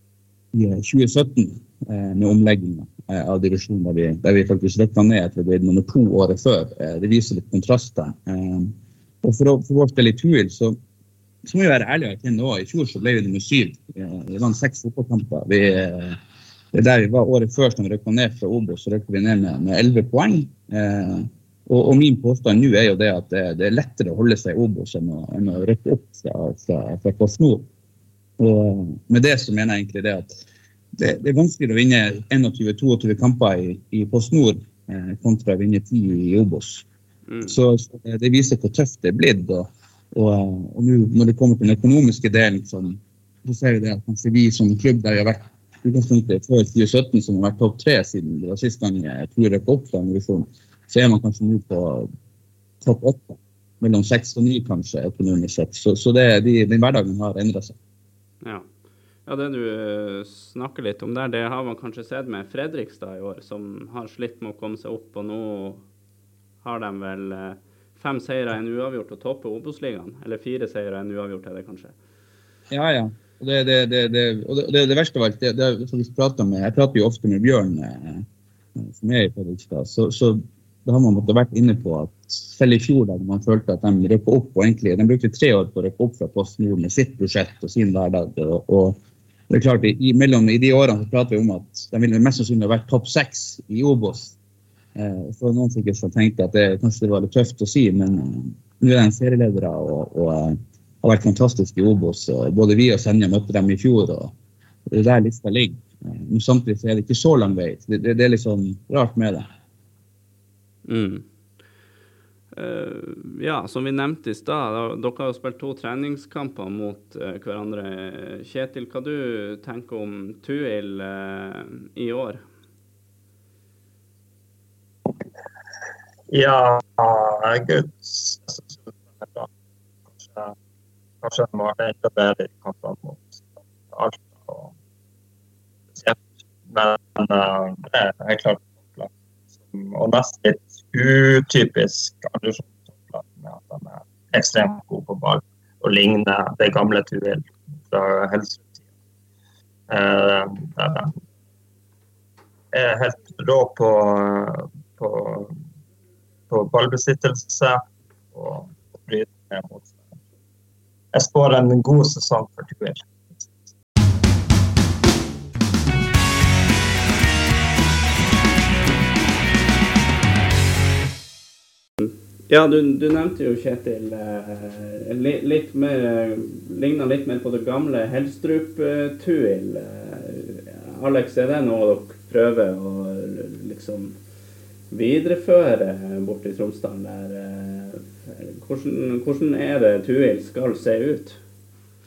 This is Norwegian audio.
i 2017, med omlegginga av divisjonen, der vi, der vi faktisk rykka ned etter det nummer to året før. Det viser litt kontraster. Og for, for vår del i Tuil så, så må vi være ærlige og erkjenne òg. I fjor så ble vi nummer syv. Vi vant seks fotballkamper. Det er der vi var året før som røkka ned fra Obos, så røkka vi ned med elleve poeng. Eh, og, og, min påstand nå er jo det at det, det, er lettere å holde seg i Obos enn å, enn å røkke opp fra, fra, fra Post Nord. Og med det så mener jeg egentlig det at det, det er vanskeligere å vinne 21-22 kamper i, i Post Nord eh, kontra å vinne 10 i Obos. Mm. Så, så, det viser hvor tøft det er blitt. Og, og, og nå når det kommer til den økonomiske delen, så, så ser vi det at kanskje vi som klubb der vi har vært utgangspunktet før 2017, som har vært topp tre siden det var sist gang jeg tror jeg opp fra divisjonen, så er man kanskje nå på topp åtte. Mellom seks og ni, kanskje, økonomisk sett. Så, så det, de, den hverdagen har endra seg. Ja. ja. det du eh, snakker litt om der, det har man kanskje sett med Fredrikstad i år, som har slitt med å komme seg opp. Og nå har de vel eh, fem seire, en uavgjort og topper Obos-ligaen. Eller fire seire, en uavgjort er det kanskje. Ja, ja. Og det, det, det, og det, det verste av alt, det, det, det prater med, Jeg prater jo ofte med Bjørn, eh, som er i Fredrikstad. Så, så da har man måttet vært inne på at selv i fjor, da man følte at de røkka opp og egentlig, De brukte tre år på å røkke opp fra Post med sitt budsjett og sin hverdag. Og, og, det er klart, i, mellom, i de årene så prater vi om at de ville mest sannsynlig vært topp seks i Obos. Eh, så noen sikkert som tenkte at det kanskje det var litt tøft å si, men uh, nå er de serieledere. og, og eh, har vært fantastisk i Obos. og Både vi og Senja møtte dem i fjor. og Det er der lista ligger. Men samtidig så er det ikke så lang vei. Det, det, det er litt sånn rart med det. Mm. Uh, ja, som vi nevnte i stad, dere har jo spilt to treningskamper mot uh, hverandre. Kjetil, hva du tenker om Tuil uh, i år? Ja, jeg syns det er bra. Kanskje Kanskje de enda bedre i kampene mot Alta og spesielt. Men uh, det er klart klart og nesten litt utypisk Andersson-topplag med at de er ekstremt gode på ball og ligner det gamle Tuil fra Helsrud-tida. Uh, de er helt rå på, på, på ballbesittelse og bryter mot jeg spår en god sesong for Tuil. Ja, du, du, nevnte jo Kjetil eh, litt mer, ligna litt mer på det gamle Helstrup-Tuil. Eh, Alex, er det noe dere prøver å liksom videreføre borte i Tromsdalen? der? Eh, Hvordan, hvordan er det Tuil skal se ut?